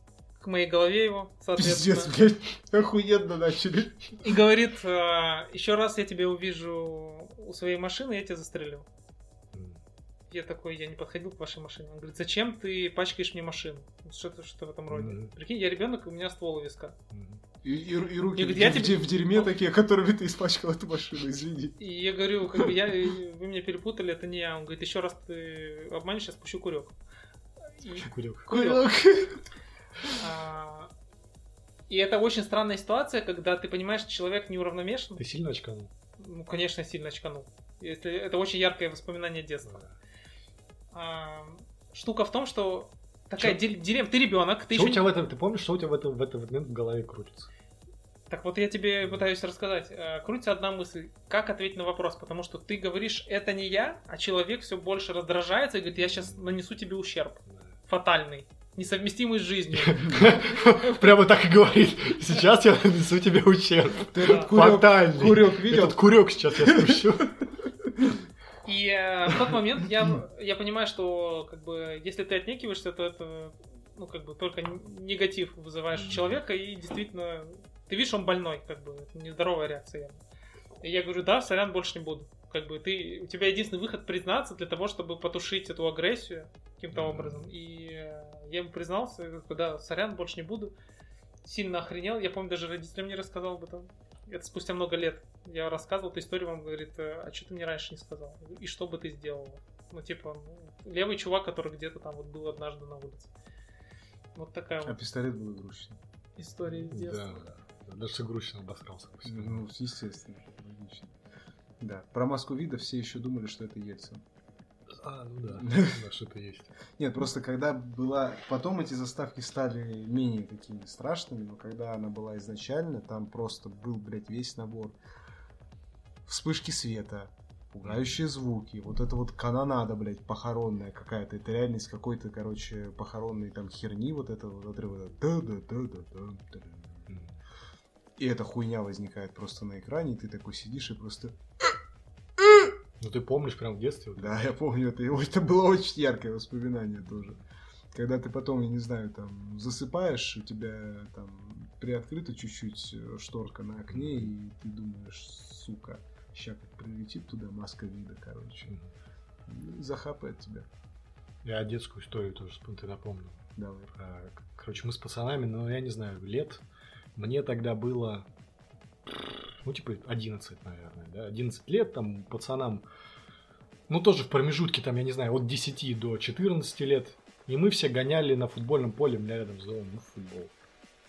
к моей голове его, Пиздец, соответственно. блядь. Охуенно начали. И говорит, еще раз я тебя увижу у своей машины, я тебя застрелю. М. Я такой, я не подходил к вашей машине. Он говорит, зачем ты пачкаешь мне машину? Что-то что в этом роде. Мгм. Прикинь, я ребенок, у меня ствол у виска. Мгм. И, и- и руки Я в, говорю, я в- тебе- в дерьме такие, которыми ты испачкал эту машину, извини. И я говорю, как бы я, вы меня перепутали, это не я. Он говорит, еще раз ты обманешь, я спущу курек. И, Курек. Курёк. а, и это очень странная ситуация, когда ты понимаешь, что человек неуравномешан. Ты сильно очканул? Ну, конечно, сильно очканул. Если это очень яркое воспоминание детства. А, штука в том, что такая Чё? дилемма. Ты ребенок, ты Что у еще тебя в этом, ты помнишь, что у тебя в, этом, в этот момент в голове крутится? Так вот я тебе пытаюсь рассказать. Э, Крутится одна мысль. Как ответить на вопрос? Потому что ты говоришь, это не я, а человек все больше раздражается и говорит, я сейчас нанесу тебе ущерб. Фатальный. Несовместимый с жизнью. Прямо так и говорит. Сейчас я нанесу тебе ущерб. Ты этот курек, Фатальный. курек видел? Этот курек сейчас я спущу. И э, в тот момент я, я понимаю, что как бы если ты отнекиваешься, то это ну как бы только негатив вызываешь у человека и действительно ты видишь, он больной, как бы это нездоровая реакция. явно. И я говорю, да, сорян, больше не буду. Как бы ты, у тебя единственный выход признаться для того, чтобы потушить эту агрессию каким-то Мгм. образом. И э, я ему признался, я говорю, да, сорян, больше не буду. Сильно охренел. Я помню, даже родителям не рассказал об этом. Это спустя много лет. Я рассказывал эту историю, он говорит, «Э, а что ты мне раньше не сказал? И что бы ты сделал? Ну, типа, ну, левый чувак, который где-то там вот был однажды на улице. Вот такая А вот пистолет был игрушечный. история из детства. Да. Даже с игрушечным обосрался. Ну, естественно, логично. Да. Про маску вида все еще думали, что это Ельцин. А, ну да. Да, что-то есть. Нет, просто когда была... Потом эти заставки стали менее такими страшными, но когда она была изначально, там просто был, блядь, весь набор. Вспышки света, пугающие звуки, вот это вот канонада, блядь, похоронная какая-то. Это реальность какой-то, короче, похоронной там херни, вот это вот отрыва. И эта хуйня возникает просто на экране, и ты такой сидишь и просто... Ну ты помнишь прям в детстве? вот Да, я помню это. И Это было очень яркое воспоминание тоже. Когда ты потом, я не знаю, там засыпаешь, у тебя там приоткрыта чуть-чуть э, шторка на окне, и ты думаешь, сука, ща как прилетит туда маска вида, короче. И захапает тебя. Я детскую историю тоже ты напомнил. Давай. А, Короче, мы с пацанами, ну, я не знаю, лет. Мне тогда было, ну, типа, 11, наверное, да, 11 лет, там, пацанам, ну, тоже в промежутке, там, я не знаю, от 10 до 14 лет. И мы все гоняли на футбольном поле, у меня рядом с домом, ну, футбол.